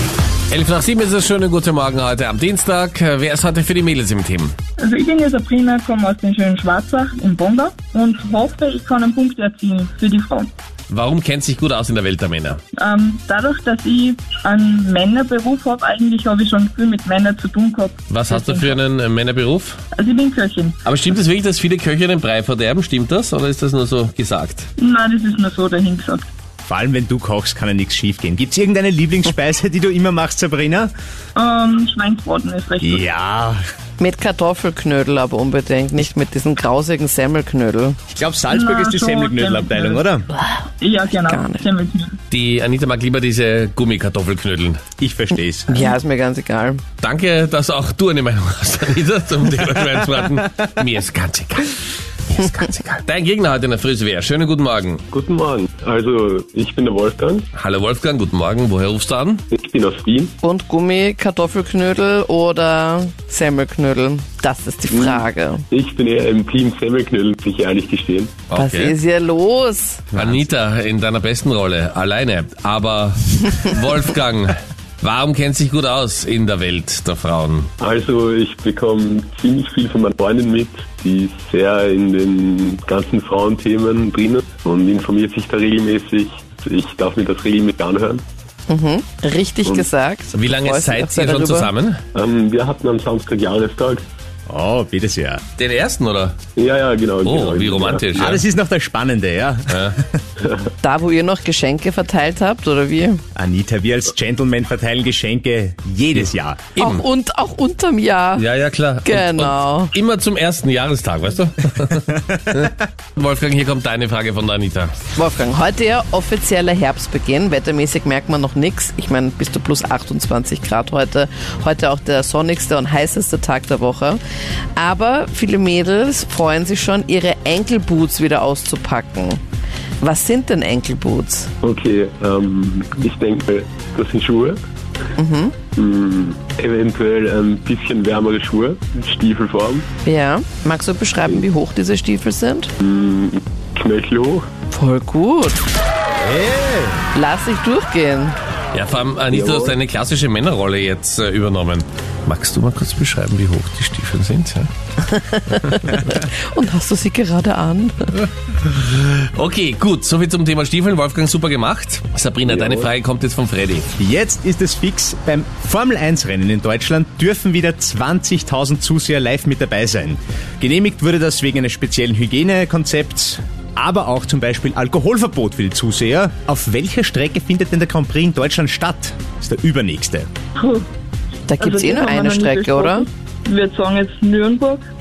11 nach 7 ist es. Schönen guten Morgen heute am Dienstag. Äh, Wer ist heute für die Mädels im Team? Also ich bin die Sabrina, komme aus dem schönen Schwarzach in Bongau und hoffe, ich kann einen Punkt erzielen für die Frauen. Warum kennt sich gut aus in der Welt der Männer? Ähm, dadurch, dass ich einen Männerberuf habe, eigentlich habe ich schon viel mit Männern zu tun gehabt. Was hast du für einen äh, Männerberuf? Also ich bin Köchin. Aber stimmt es wirklich, dass viele Köche den Brei verderben? Stimmt das oder ist das nur so gesagt? Nein, das ist nur so dahingesagt. Vor allem, wenn du kochst, kann ja nichts schiefgehen. Gibt's irgendeine Lieblingsspeise, die du immer machst, Sabrina? Ähm, Schweinsbraten ist recht gut. Ja. Mit Kartoffelknödel aber unbedingt, nicht mit diesen grausigen Semmelknödel. Ich glaube, Salzburg Na, ist die so Semmelknödelabteilung, oder? Ja, genau. Gar nicht. Semmelknödel. Die Anita mag lieber diese Gummikartoffelknödeln. Ich versteh's. Ja, ist mir ganz egal. Danke, dass auch du eine Meinung hast, Anita, zum Thema Schweinsbraten. Mir ist ganz egal. Mir ist ganz egal. Dein Gegner heute in der Früh ist wer? Schönen guten Morgen. Guten Morgen. Also, ich bin der Wolfgang. Hallo Wolfgang, guten Morgen. Woher rufst du an? Ich bin aus Wien. Und Gummi, Kartoffelknödel oder Semmelknödel? Das ist die Frage. Ich bin eher im Team Semmelknödel, muss ich ehrlich gestehen. Was ist hier los? Anita in deiner besten Rolle, alleine. Aber Wolfgang, warum kennt sich gut aus in der Welt der Frauen? Also, ich bekomme ziemlich viel von meinen Freunden mit, die ist sehr in den ganzen Frauenthemen drin ist und informiert sich da regelmäßig. Ich darf mir das regelmäßig anhören. Richtig gesagt. Wie lange Freust seid dich auch ihr sehr schon darüber. zusammen? Ähm, wir hatten am Samstag Jahrestag. Oh, bitte sehr. Den ersten, oder? Ja, ja, genau. Oh, genau. wie romantisch. Ah, Ja. das ist noch das Spannende, ja. Da, wo ihr noch Geschenke verteilt habt, oder wie? Anita, wir als Gentleman verteilen Geschenke jedes Jahr. Auch, und, auch unterm Jahr. Ja, ja, klar. Und- Genau. Und immer zum ersten Jahrestag, weißt du? Wolfgang, hier kommt deine Frage von der Anita. Wolfgang, heute ja offizieller Herbstbeginn. Wettermäßig merkt man noch nichts. Ich meine, bis zu plus 28 Grad heute. Heute auch der sonnigste und heißeste Tag der Woche. Aber viele Mädels freuen sich schon, ihre Enkelboots wieder auszupacken. Was sind denn Enkelboots? Okay, ähm, ich denke, das sind Schuhe. Hm, eventuell ein bisschen wärmere Schuhe, Stiefelform, Ja, magst du beschreiben, wie hoch diese Stiefel sind? Knöchelhoch. Voll gut. Hey. Lass dich durchgehen. Ja, vor allem, Anita, du hast Jawohl. deine klassische Männerrolle jetzt äh, übernommen. Magst du mal kurz beschreiben, wie hoch die Stiefel sind? Ja? Und hast du sie gerade an? Okay, gut. Soviel zum Thema Stiefeln. Wolfgang, super gemacht. Sabrina, deine Jawohl. Frage kommt jetzt von Freddy. Jetzt ist es fix. Beim Formel-1-Rennen in Deutschland dürfen wieder 20.000 Zuseher live mit dabei sein. Genehmigt wurde das wegen eines speziellen Hygienekonzepts, aber auch zum Beispiel Alkoholverbot für die Zuseher. Auf welcher Strecke findet denn der Grand Prix in Deutschland statt? Das ist der übernächste. Puh. Da gibt's Also eh das nur haben wir eine noch nicht Strecke, oder? besprochen. Ich würde sagen jetzt Nürnberg.